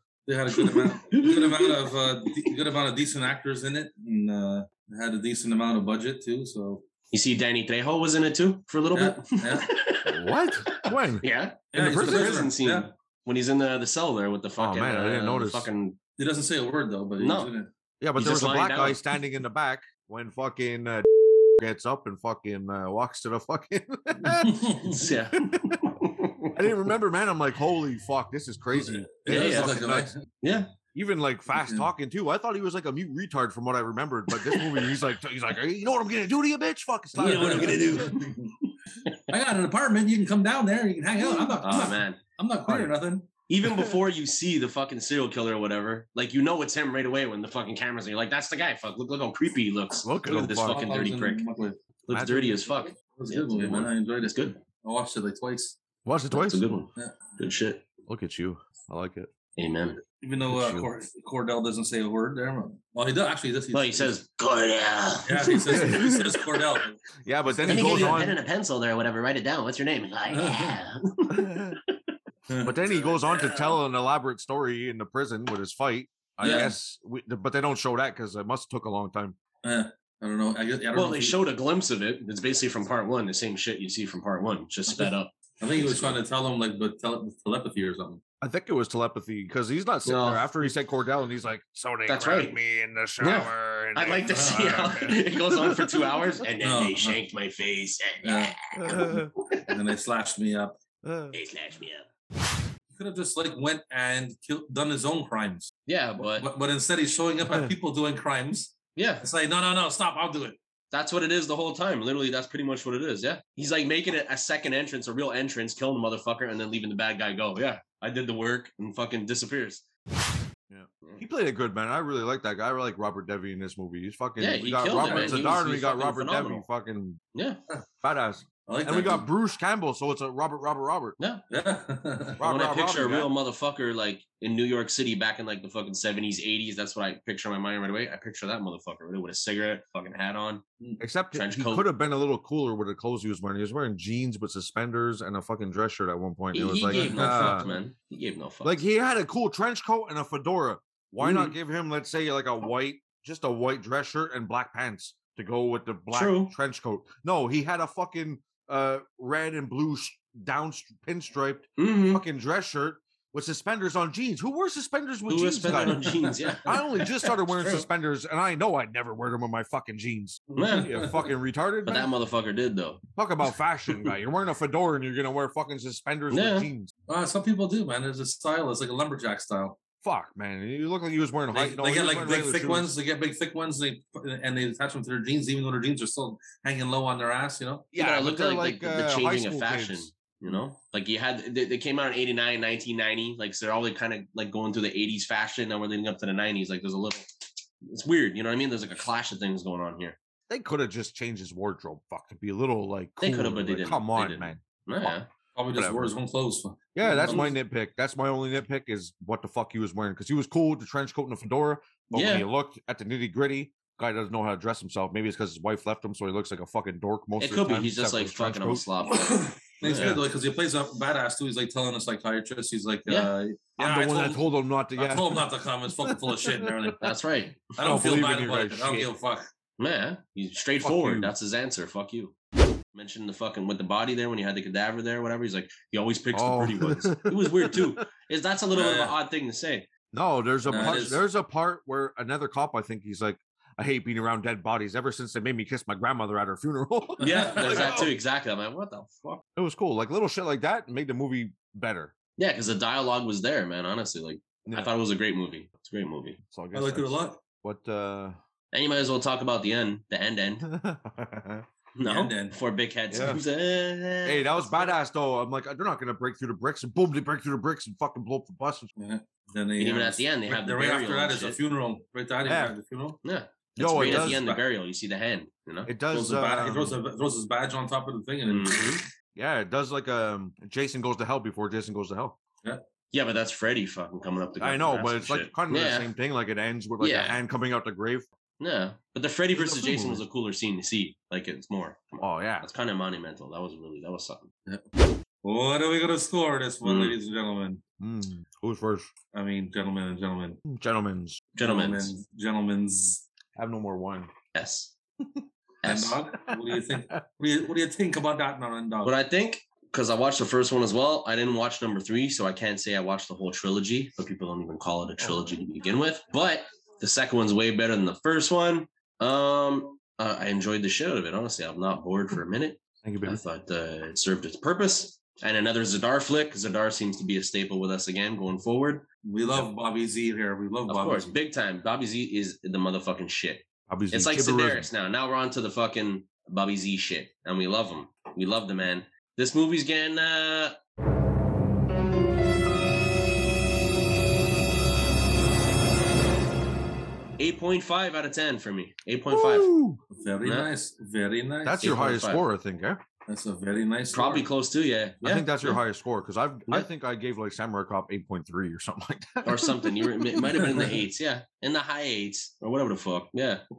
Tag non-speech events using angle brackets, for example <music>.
They had a good amount, good amount of uh, de- good amount of decent actors in it, and uh, it had a decent amount of budget too. So You see, Danny Trejo was in it too for a little Yeah, bit. <laughs> yeah. What? When? Yeah. Yeah, in the he's a prison, prisoner, scene yeah. when he's in the, the cell there with the fucking. Oh, man, I uh, didn't the notice. Fucking <laughs> he doesn't say a word though, but he's No. <laughs> in it. Yeah, but He's there was just a lying black guy down. standing in the back when fucking uh, <laughs> gets up and fucking uh, walks to the fucking. <laughs> I yeah. <laughs> didn't remember, man. I'm like, holy fuck, this is eh, crazy. Yeah, This is yeah, fucking like, nuts. yeah. Even like fast Yeah. talking too. I thought he was like a mute retard from what I remembered, but this movie, he's like, he's like, hey, you know what I'm gonna do to you, bitch? Fucking slap You you. know what I'm gonna do. <laughs> <laughs> I got an apartment. You can come down there. You can hang out. I'm not. I'm Oh not, man. I'm not queer or nothing. <laughs> Even before you see the fucking serial killer or whatever, like you know it's him right away when the fucking cameras. And you're like, that's the guy. Fuck. Look, look how creepy he looks. Look, Look at at him, this fuck. fucking dirty prick. It was Looks dirty as fuck. a Yeah, good it's a movie, good man. one. I enjoyed It's it. good. I watched it like twice. <laughs> Watch it It's twice. a good one. Yeah. Good shit. Look at you. I like it. Amen. Even though uh, Good Cord- Cordell doesn't say a word there. Well, he does actually. He does, No, he says Cordell. <laughs> Yeah, he says, <laughs> he says Cordell. Yeah, but then Let he me get goes you a pen on. and a pencil there or whatever. Write it down. What's your name? He's Like, yeah. <laughs> But then he goes on to tell an elaborate story in the prison with his fight. I Yeah. guess, we, but they don't show that because it must have took a long time. Uh, I don't know. I, guess, I Well, don't know if they he- showed a glimpse of it. It's basically from part one, the same shit you see from part one, just sped up. I think he was trying to tell him like with, tele- with telepathy or something. I think it was telepathy because he's not sitting No. there after he said Cordell, and he's like, "So they That's grabbed right. me in the shower." And I'd they- like <laughs> to see how <laughs> it goes on for two hours, and then No, they no. shanked my face and Yeah. Uh, and then they slashed me up. they slashed me up. He could have just like went and killed, done his own crimes, Yeah, but but, but instead he's showing up at people doing crimes. yeah, It's like no, no, no, stop! I'll do it. that's what it is the whole time. Literally, that's pretty much what it is. Yeah, he's like making it a second entrance, a real entrance, killing the motherfucker, and then leaving the bad guy go. Yeah, I did the work, and fucking disappears. He played it good, man. I really like that guy. I like Robert Devy in this movie. He's fucking. Yeah, we he got killed it, Robert man. He was- Zadar, he and we was got fucking Robert phenomenal. Devy, fucking Yeah, <laughs> badass. I like And we that got Bruce Campbell, so it's a Robert, Robert, Robert. yeah. dude. Rob- when I Rob- picture Robbie, a real motherfucker like in New York City back in like the fucking seventies, eighties, that's what I picture in my mind right away. I picture that motherfucker really with a cigarette, fucking hat on. Except Trench he coat. could have been a little cooler with the clothes he was wearing. He was wearing jeans with suspenders and a fucking dress shirt at one point. He, It was he like, gave no ah. fucks, man. He gave no fucks. like he had a cool trench coat and a fedora. Why Mm. not give him, let's say, like a white, just a white dress shirt and black pants to go with the black True. trench coat? No, he had a fucking uh red and blue sh- down st- pinstriped Mhm. fucking dress shirt with suspenders on jeans. Who wore suspenders with Who was jeans? guys? spending on jeans? Yeah. <laughs> I <laughs> only just started wearing True. suspenders, and I know I'd never wear them on my fucking jeans. Man. <laughs> You fucking <laughs> retarded. But that man. motherfucker did though. Talk about <laughs> fashion, guy. You're wearing a fedora and you're gonna wear fucking suspenders Yeah. with jeans. <laughs> Uh, some people do, man. There's a style. It's like a lumberjack style. Fuck, man. You look like you was wearing. They, high- no, they he get was like wearing big regular thick shoes. ones. They get big thick ones. They put- and they attach them to their jeans, even though their jeans are still hanging low on their ass. You know. Yeah, Yeah, it but looked they're like, like the, the uh, high changing of school fashion. kids. You know, like you had they, they came out in 89, 1990. Like so they're all kind of like going through the 80s fashion. Now we're leading up to the 90s. Like there's a little, it's weird. You know what I mean? There's like a clash of things going on here. They could have just changed his wardrobe, fuck, to be a little like. They coulda, cooler, but they like, didn't. Come They on, didn't. man. Yeah. Probably just Whatever. wore his own clothes. Yeah, that's my nitpick. That's my only nitpick is what the fuck he was wearing because he was cool with the trench coat and the fedora, but Yeah. when he looked at the nitty gritty, guy doesn't know how to dress himself. Maybe it's because his wife left him, so he looks like a fucking dork most It of the could be. time. He's just except like for his trench fucking, I'm a coat. slob. And he's Yeah. good, like, because he plays a badass too. He's like telling a psychiatrist, he's like, Yeah. uh, yeah, I'm I the one that told, told him not to. I Yeah. told him not to come. It's fucking full of shit. And everything. <laughs> That's right. I I don't don't feel believe bad in you about it. guys. I don't Shit. give a fuck. <laughs> Man, he's straightforward. you. That's his answer. Fuck you. Mentioned the fucking with the body there when you had the cadaver there, whatever. He's like, he always picks Oh. the pretty ones. It was weird too. Is that's a little bit of an Yeah. odd thing to say. <laughs> No, there's a No, it part, is- there's a part where another cop, I think he's like, I hate being around dead bodies ever since they made me kiss my grandmother at her funeral. <laughs> <laughs> Yeah, there's Like, that too. oh. Exactly. I'm like, what the fuck? it was cool. Like little shit like that made the movie better. Yeah, because the dialogue was there, man. Honestly, like I Yeah. thought it was a great movie. It's a great movie. So I I guess liked it a that's lot. What uh And you might as well talk about the end, the end end. <laughs> uh, <laughs> No, end end. before Big Head Yeah. screams, "Eh." Hey, that was badass though. I'm like, they're not gonna break through the bricks and boom, they break through the bricks and fucking blow up the buses. Then they And even have- at the end, they right- have the right burial after that and is a shit. funeral. Right there, Yeah. the funeral. Yeah, it's Yo, right it at does the end, the burial. You see the hand, you know. it Throws does the ba- he um, throws, a, throws his badge on top of the thing, <laughs> and then Mm-hmm. Mhm. yeah, it does like um Jason goes to hell before Jason goes to hell. Yeah, but that's Freddy fucking coming up the. fucking I know, grass but and it's like shit. kind of yeah, the same thing. Like it ends with like Yeah. a hand coming out the grave. Yeah, but the Freddy It's a versus film Jason was a movie. cooler scene to see. Like it's more. Oh yeah. That's kind of monumental. That was really that was something. what are we gonna score this one, Mm. ladies and gentlemen? Mm. Who's first? I mean, gentlemen and gentlemen, Gentlemen's. Gentlemen, gentlemen's. Have no more wine. <laughs> yes. And yes. dog, what do you <laughs> think? What do you, what do you think about that, Nan dog? But I think because I watched the first one as well, I didn't watch number three, so I can't say I watched the whole trilogy. But people don't even call it a trilogy to begin with. But the second one's way better than the first one. Um, uh, I enjoyed the shit out of it. Honestly, I'm not bored for a minute. Thank you, I baby. thought uh, it served its purpose. And another Zadar flick. Zadar seems to be a staple with us again going forward. we love Bobby Z here. We love Of Bobby. course, Z. big time. Bobby Z is the motherfucking shit. Obviously, It's like Gibberism. Sedaris now. Now we're on to the fucking Bobby Z shit, and we love him. We love the man. This movie's getting uh, eight point five out of ten for me. Eight point five, Woo! Very Yeah. nice. Very nice. That's your highest 8.5. score, I think. Eh? That's a very nice. probably score. close to yeah. I Yeah, think that's your yeah. highest score because I've I Yeah. think I gave like Samurai Cop eight point three or something like that or something. You were, <laughs> it might have been in the eights, yeah, in the high eights or whatever the fuck. Yeah,